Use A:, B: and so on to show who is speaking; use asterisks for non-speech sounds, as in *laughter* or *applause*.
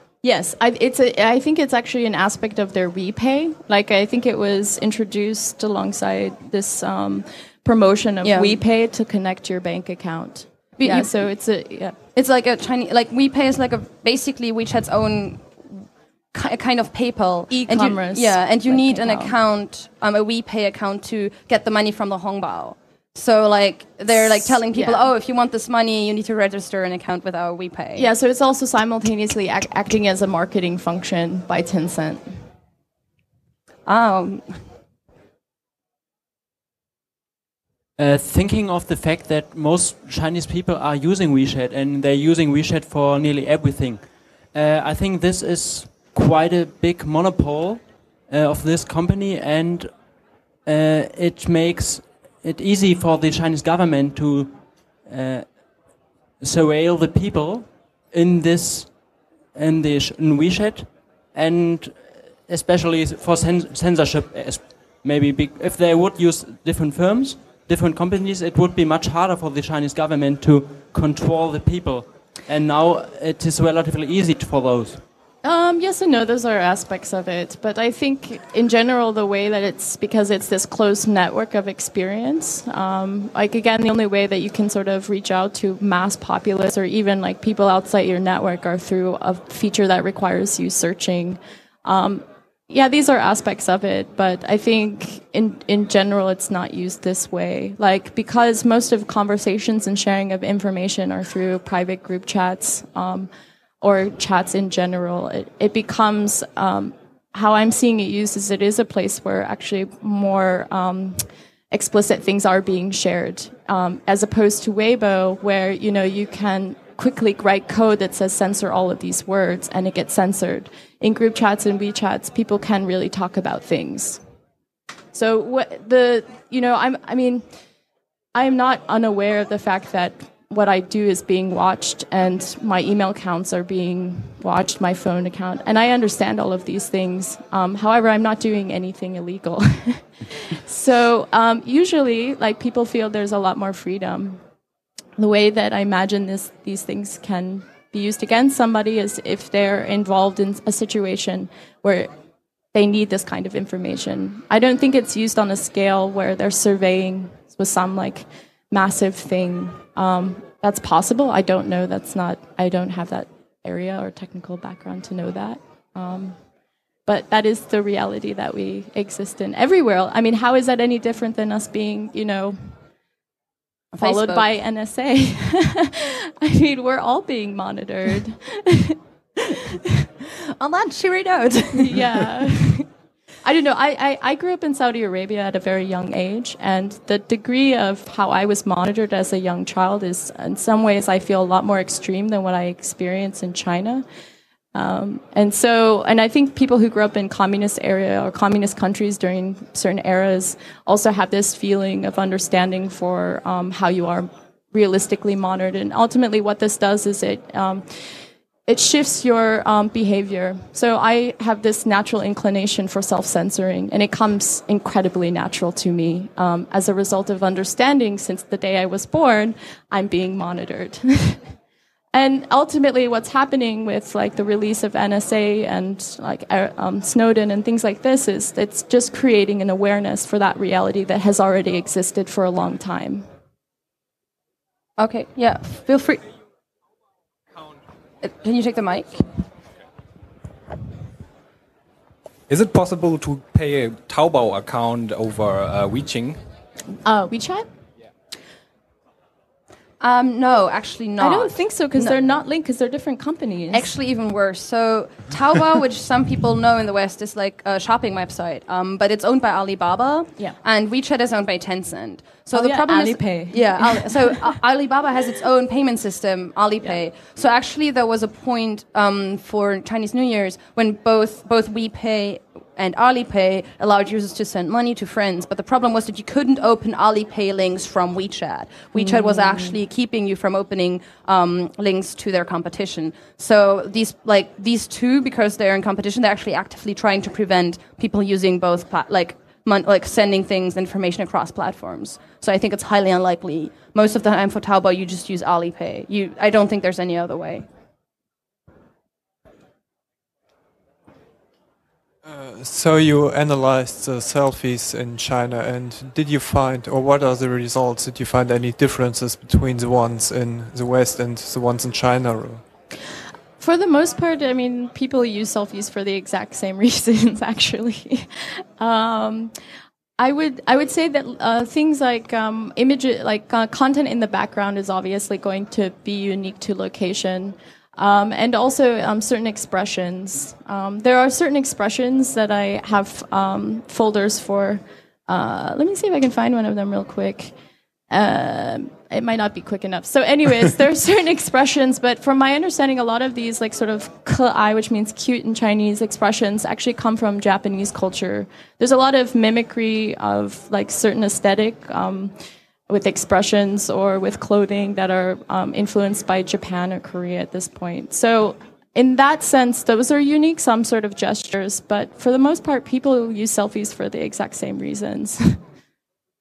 A: Yes, I, it's a, I think it's actually an aspect of their WePay. Like I think it was introduced alongside this um, promotion of
B: Yeah.
A: WePay to connect your bank account.
B: But
A: yeah,
B: you-
A: so it's a yeah.
B: It's like a Chinese, like WePay is like a basically WeChat's own ki- kind of PayPal. And you-
A: E-commerce,
B: yeah, and you
A: like
B: need an account, um, a WePay account to get the money from the Hongbao. So like they're like telling people,
A: Yeah.
B: oh, if you want this money, you need to register an account with our WePay.
A: Yeah, so it's also simultaneously ac- acting as a marketing function by Tencent.
B: Um,
C: Uh, thinking of the fact that most Chinese people are using WeChat and they're using WeChat for nearly everything, uh, I think this is quite a big monopole uh, of this company, and uh, it makes it easy for the Chinese government to uh, surveil the people in this in the in and especially for censorship. As maybe if they would use different firms, different companies, it would be much harder for the Chinese government to control the people. And now it is relatively easy for those.
A: Um, yes and no, those are aspects of it. But I think in general, the way that it's because it's this closed network of experience, um, like again, the only way that you can sort of reach out to mass populace or even like people outside your network are through a feature that requires you searching. Um, yeah, these are aspects of it, but I think in in general it's not used this way. Like because most of conversations and sharing of information are through private group chats um, or chats in general, it, it becomes um, how I'm seeing it used is it is a place where actually more um, explicit things are being shared, um, as opposed to Weibo, where you know you can quickly write code that says censor all of these words and it gets censored. In group chats and WeChats, people can really talk about things. So what the you know I'm I mean I am not unaware of the fact that what I do is being watched, and my email accounts are being watched, my phone account, and I understand all of these things. Um, however, I'm not doing anything illegal. *laughs* so um, usually, like people feel there's a lot more freedom. The way that I imagine this, these things can be used against somebody is if they're involved in a situation where they need this kind of information. I don't think it's used on a scale where they're surveying with some like massive thing. Um, that's possible. I don't know. That's not. I don't have that area or technical background to know that. Um, but that is the reality that we exist in everywhere. I mean, how is that any different than us being, you know, followed
B: Facebook.
A: by NSA? *laughs* I mean, we're all being monitored.
B: On that cheery note.
A: yeah. *laughs* I don't know. I, I, I grew up in Saudi Arabia at a very young age, and the degree of how I was monitored as a young child is, in some ways, I feel a lot more extreme than what I experienced in China. Um, and so, and I think people who grew up in communist area or communist countries during certain eras also have this feeling of understanding for um, how you are realistically monitored. And ultimately, what this does is it um, it shifts your um, behavior. So I have this natural inclination for self-censoring, and it comes incredibly natural to me um, as a result of understanding. Since the day I was born, I'm being monitored. *laughs* And ultimately, what's happening with like the release of NSA and like uh, um, Snowden and things like this is it's just creating an awareness for that reality that has already existed for a long time.
B: okay, yeah, feel free. Can you take the mic?
D: Is it possible to pay a Taobao account over uh, WeChat?
A: Uh, WeChat?
B: Um, no, actually not.
A: I don't think so because
B: No.
A: they're not linked because they're different companies.
B: Actually, even worse. So Taobao, *laughs* which some people know in the West, is like a shopping website, um, but it's owned by Alibaba.
A: Yeah.
B: And WeChat is owned by Tencent. So
A: Oh,
B: the
A: yeah,
B: problem
A: Alipay.
B: is, yeah. Ali, *laughs* so uh, Alibaba has its own payment system, Alipay. So actually, there was a point um, for Chinese New Year's when both both WePay and Alipay allowed users to send money to friends. But the problem was that you couldn't open Alipay links from WeChat. WeChat was actually keeping you from opening um, links to their competition. So these like these two, because they're in competition, they're actually actively trying to prevent people using both pla- like mon- like sending things information across platforms. So I think it's highly unlikely. Most of the time for Taobao, you just use Alipay. You, I don't think there's any other way.
E: So you analyzed the selfies in China, and did you find, or what are the results? Did you find any differences between the ones in the West and the ones in China?
A: For the most part, I mean, people use selfies for the exact same *laughs* reasons, actually. *laughs* um, I would I would say that uh, things like um, image like uh, content in the background is obviously going to be unique to location. Um, and also um, certain expressions. Um, there are certain expressions that I have um, folders for. Uh, let me see if I can find one of them real quick. Um, it might not be quick enough. So, anyways, there are *laughs* certain expressions, but from my understanding, a lot of these, like sort of "keai," which means cute in Chinese expressions, actually come from Japanese culture. There's a lot of mimicry of like certain aesthetic um, with expressions or with clothing that are um, influenced by Japan or Korea at this point. So, in that sense, those are unique, some sort of gestures, but for the most part, people use selfies for the exact same reasons.